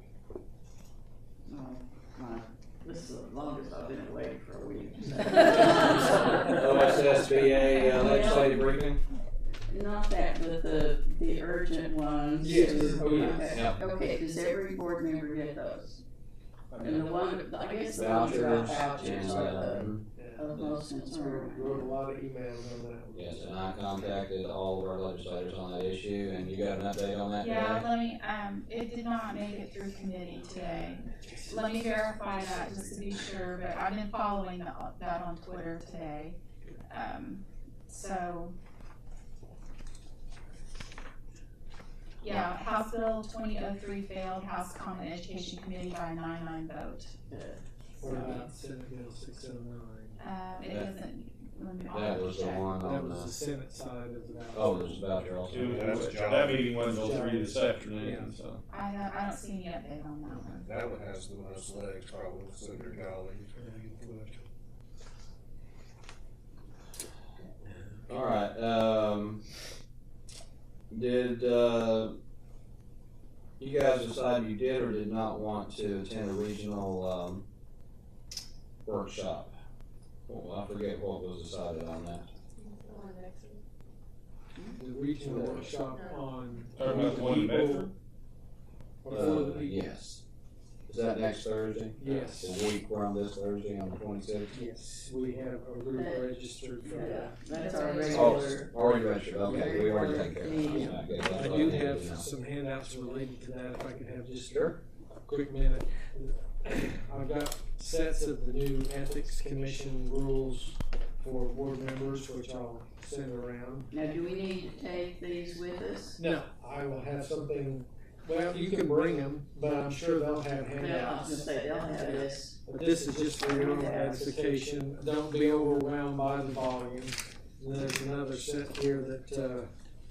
oh, my, this is the longest I've been away for a week. Oh, OSSBA uh, Well, legislative briefing? Not that, but the, the urgent ones. Yes. Oh, yes. Okay. Yeah. Okay, does every board member get those? I And mean, the one, I guess the ones about Vouchers and, vouchers are uh, the, of most concern. Wrote a lot of emails on that. yes, and I contacted all of our legislators on that issue, and you got an update on that Yeah, today? let me, um, it did not make it through committee today. Let me verify that just to be sure, but I've been following the- that on Twitter today. Um, so. Yeah, House Bill twenty oh three failed House Common Education Committee by a nine nine vote. What about Senate Bill six oh nine? Um, it That- doesn't. let me- I'll That was the check. one That on was the the, Senate side of the ballot. uh, oh, there's voucher also. two- that was- That meeting went until three this afternoon, so. I don't, I don't see any update on that one. That one has the most legs, probably, Senator Dolly. All right, um, did, uh, you guys decide you did or did not want to attend a regional, um, workshop? Well, I forget what was decided on that. The regional workshop on. Talking about the one in Bedford? For Uh, the people, yes. Is that next Thursday? Yes. The week from this Thursday on the twenty-sixth? yes, we have a group Uh, registered for Yeah, that. that's our regular. Oh, already registered, okay, we already taken care Yeah. of that. I do have some handouts related to that, if I could have just a quick minute. I've got sets of the new ethics commission rules for board members, which I'll send around. Now, do we need to take these with us? No, I will have something, well, you can bring them, but I'm sure they'll have No, I was gonna handouts. say, they'll have this. But this is just for your own edification, don't be overwhelmed by the volume. There's another set here that, uh,